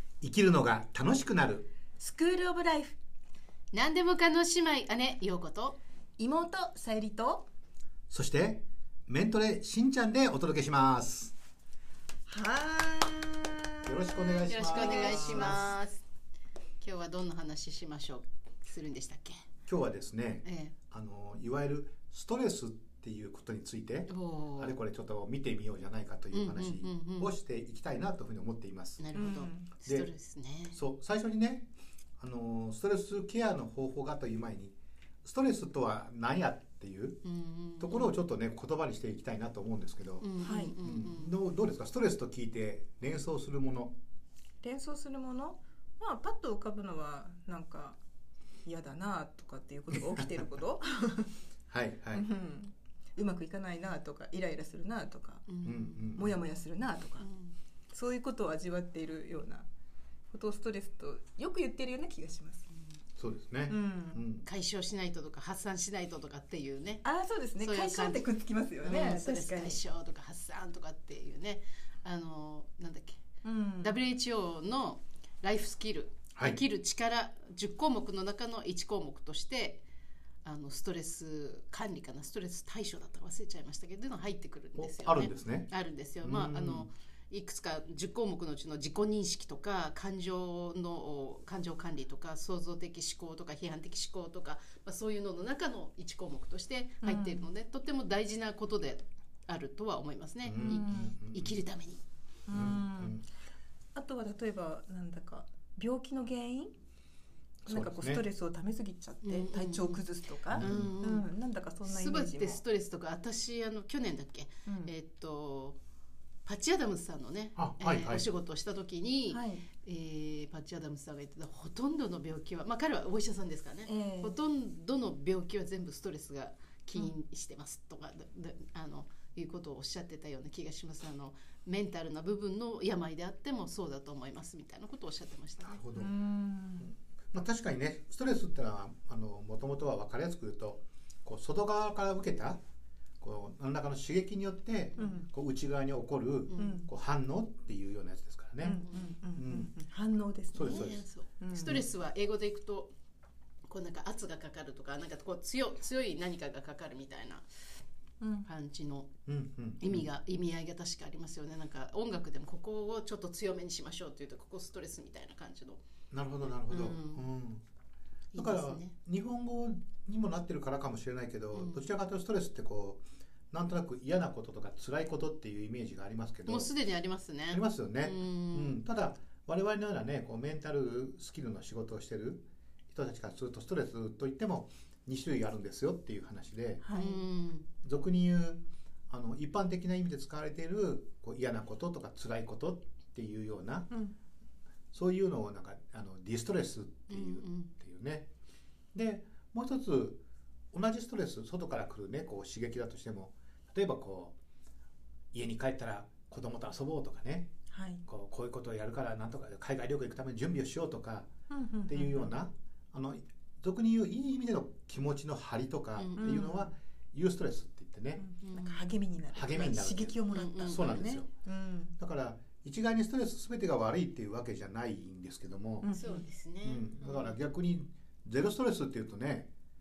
生きるのが楽しくなるスクールオブライフ何でも可能姉妹姉陽子と妹さゆりとそしてメントレしんちゃんでお届けしますはいよろしくお願いしますよろしくお願いします今日はどんな話しましょうするんでしたっけ今日はですねえあのいわゆるストレスっていうことについてえおーあれこれちょっと見てみようじゃないかという話うんうんうんうんをしていきたいなというふうに思っていますなるほど、うんストレスねそう最初にねあのストレスケアの方法がという前にストレスとは何やっていううんうんうんところをちょっとね言葉にしていきたいなと思うんですけどうんうんうんはいうんどうどうですかストレスと聞いて連想するもの連想するものまあパッと浮かぶのはなんか嫌だなとかっていうことが起きてること、。はい はいうんうまくいかないなとかイライラするなとかううんんうんモヤモヤするなとかうんそういうことを味わっているようなことをストレスとよく言ってるような気がします。そうですねう。、うんん。解消しないととか発散しないととかっていうねああそうですねそういう感解じ消ってくっつきますようねん、ストレ確スかに解、消とか発散とかっていうねあのなんだっけ、うん、 WHO のライフスキル、はい生きる力10項目の中の1項目としてあのストレス管理かなストレス対処だったか忘れちゃいましたけどの入ってくるんおですよね。あるんですね。あるんですよ。うんまああのいくつか10項目のうちの自己認識とか感情の感情管理とか創造的思考とか批判的思考とか、まあ、そういうのの中の1項目として入っているので、とっても大事なことであるとは思いますね。うんいうん生きるために。ううんんあとは例えばなんだか病気の原因なんかこうストレスをためすぎちゃっうんうんてうん体調を崩すとか、うんうんなんだかそんなイすメべージもてストレスとか私あの去年だっけ、うんえっとパッチアダムスさんのね、あはいえーはいお仕事をした時に、はいえーパッチアダムスさんが言ってたほとんどの病気は、まあ、彼はお医者さんですからね、ええほとんどの病気は全部ストレスが起因してますとか、だだあのいうことをおっしゃってたような気がしますあのメンタルな部分の病であってもそうだと思いますみたいなことをおっしゃってましたなるね。ほどう。んまあ確かにね、ストレスってのはあの元々は分かりやすく言うと、こう外側から受けたこう何らかの刺激によって、うんこう内側に起こるうんうんこう反応っていうようなやつですからうんね。うんうん反応ですねそうですそうですそううんストレスは英語でいくとこうなんか圧がかかるとかなんかこう強強い何かがかかるみたいなうん感じのうんうん。意味が意味合いが確かありますよねなんか音楽でもここをちょっと強めにしましょうっていうとここストレスみたいな感じのなるほどなるほど。うんうん。いだいかでらすね日本語にもなってるからかもしれないけど、うんどちらかというとストレスってこうなんとなく嫌なこととか辛いことっていうイメージがありますけど、もうすでにありますねありますよね。ううんん、ただ我々のようなねこうメンタルスキルの仕事をしてる人たちからするとストレスといっても2種類あるんですよっていう話ではいうん俗に言うあの一般的な意味で使われているこう嫌なこととか辛いことっていうようなうんそういうのをなんかあのディストレスってういう,、んうんっていうね。でもう一つ同じストレス外から来るねこう刺激だとしても例えばこう家に帰ったら子供と遊ぼうとかね、はいこうこういうことをやるからなんとか海外旅行行くために準備をしようとかうんうんっていうような、あの俗に言ういい意味での気持ちの張りとかっていうのは、ユーストレスって言ってね、うんなんか励みになる励みになる刺激をもらった、うんそうなんですようんだから一概にストレス全てが悪いっていうわけじゃないんですけども、うんそうですね、うんだから逆にゼロストレスっていうとね